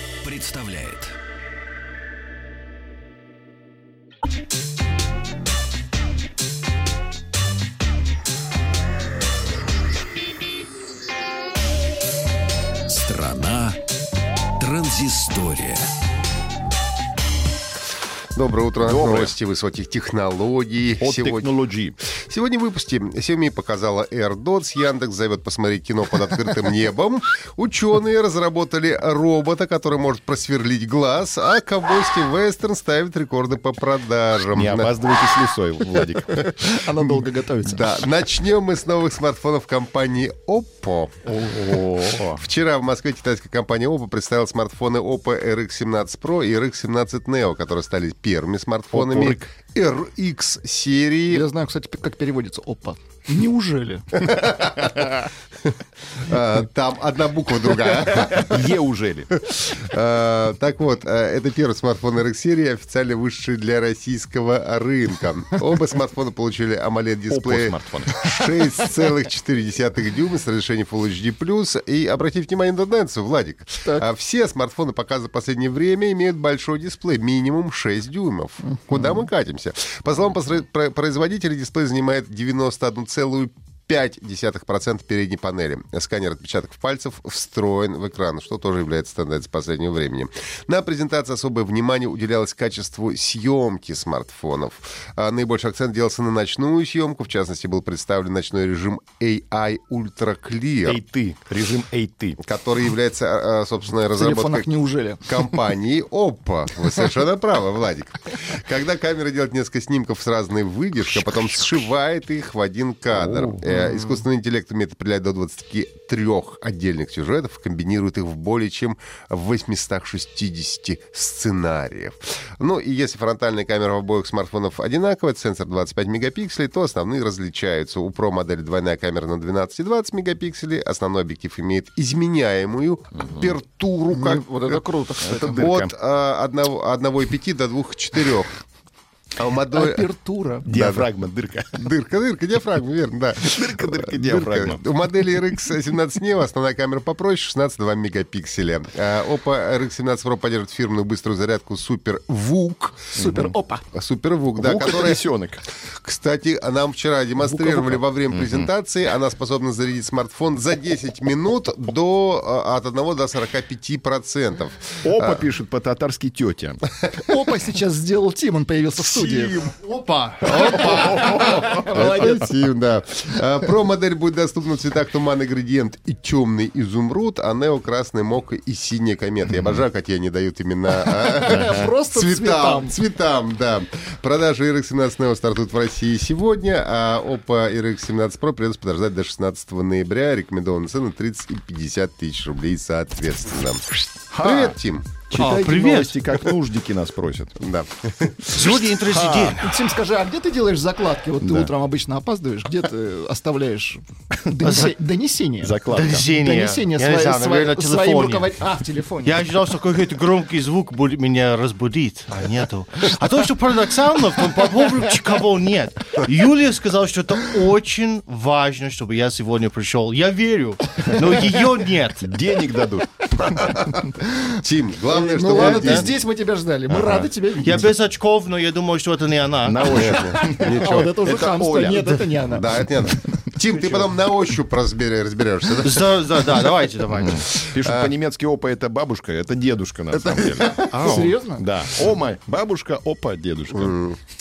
представляет. Страна транзистория. Доброе утро. Доброе. ну. Новости высоких технологий. От Сегодня, технологии. сегодня в выпуске Xiaomi показала AirDots, Яндекс зовет посмотреть кино под открытым небом. Ученые разработали робота, который может просверлить глаз, а ковбойский вестерн ставит рекорды по продажам. Не опаздывайте с лесой, Владик. Она долго готовится. Да, начнем мы с новых смартфонов компании Oppo. О, Вчера в Москве китайская компания Oppo представила смартфоны Oppo RX17 Pro и RX17 Neo, которые стали первыми смартфонами Опорик. RX серии. Я знаю, кстати, как переводится «опа». Неужели? А, Там одна буква другая. Е уже ли? А, Так вот, а, это первый смартфон RX серии, официально вышедший для российского рынка. Оба смартфона получили AMOLED-дисплей Опа-смартфоны. 6,4 дюйма с разрешением Full HD+. И обратите внимание на тенденцию, Владик. А Все смартфоны показа в последнее время имеют большой дисплей, минимум 6 дюймов. Куда мы катимся? По словам посра- про- производителя, дисплей занимает 91,5 0,5% передней панели. Сканер отпечатков пальцев встроен в экран, что тоже является тенденцией последнего времени. На презентации особое внимание уделялось качеству съемки смартфонов. А Наибольший акцент делался на ночную съемку. В частности, был представлен ночной режим AI Ultra Эй Clear, ты. Режим эй ты. который является, а, а, собственно, В телефонах разработкой неужели? компании Oppo. Вы совершенно правы, Владик. Когда камера делает несколько снимков с разной выдержкой, а потом сшивает их в один кадр. Э, Искусственный интеллект умеет определять до 23 отдельных сюжетов, комбинирует их в более чем в 860 сценариев. Ну и если фронтальная камера в обоих смартфонов одинаковая, это сенсор 25 мегапикселей, то основные различаются. У Pro модели двойная камера на 12 и 20 мегапикселей, основной объектив имеет изменяемую апертуру, как Вот это круто, кстати. дырка. от а, одного- 1,5 до 2,4. А у модели... Апертура. Диафрагма, дырка. Дырка, дырка, диафрагма, верно, да. Дырка, дырка, диафрагма. Дырка. У модели RX 17 Neo основная камера попроще, 16,2 мегапикселя. А Oppo RX 17 Pro поддерживает фирменную быструю зарядку Super VOOC. Супер, опа. Super VOOC, да, Лук это которая лисенок. Кстати, а нам вчера демонстрировали во время презентации. Она способна зарядить смартфон за 10 минут до, а, от 1 до 45 процентов. Опа пишет по-татарски тетя. А. Опа сейчас сделал Тим, он появился в студии. Опа. Молодец. А, да. А, Про-модель будет доступна в цветах туман, градиент и темный изумруд, а нео красный мок и синяя комета. Я обожаю, как они дают имена а, Просто цветам. цветам. Цветам, да. Продажи RX 17 Neo стартуют в России сегодня, а Oppo RX 17 Pro придется подождать до 16 ноября. Рекомендована цена 30 и 50 тысяч рублей соответственно. Привет, Тим. Читайте привет. новости, как нуждики нас просят. Да. Сегодня интересный день. А, Тим, скажи, а где ты делаешь закладки? Вот ты Да. утром обычно опаздываешь, где ты оставляешь донесе- донесение? Закладка. Донесение. Донесение Я не свои- знаю, свои- наверное, на своим телефоне. руководителем. А, в телефоне. Я ожидал, что какой-то громкий звук будет меня разбудит, а нету. А то, что парадоксально, по по поводу кого нет. Юлия сказала, что это очень важно, чтобы я сегодня пришел. Я верю, но ее нет. Денег дадут. Тим, главное, что Ну вы ладно, ты здесь. здесь, мы тебя ждали. Мы рады тебя видеть. Я без очков, но я думаю, что это не она. На ощупь. А вот это уже хамство. Оля. Нет, это не она. Да, это не надо. Тим, ты потом на ощупь разбере- разберешься, да? Да, да, да, давайте, давайте. Пишут по-немецки опа это бабушка, это дедушка на самом деле. Серьезно? Да. Ома бабушка, опа дедушка.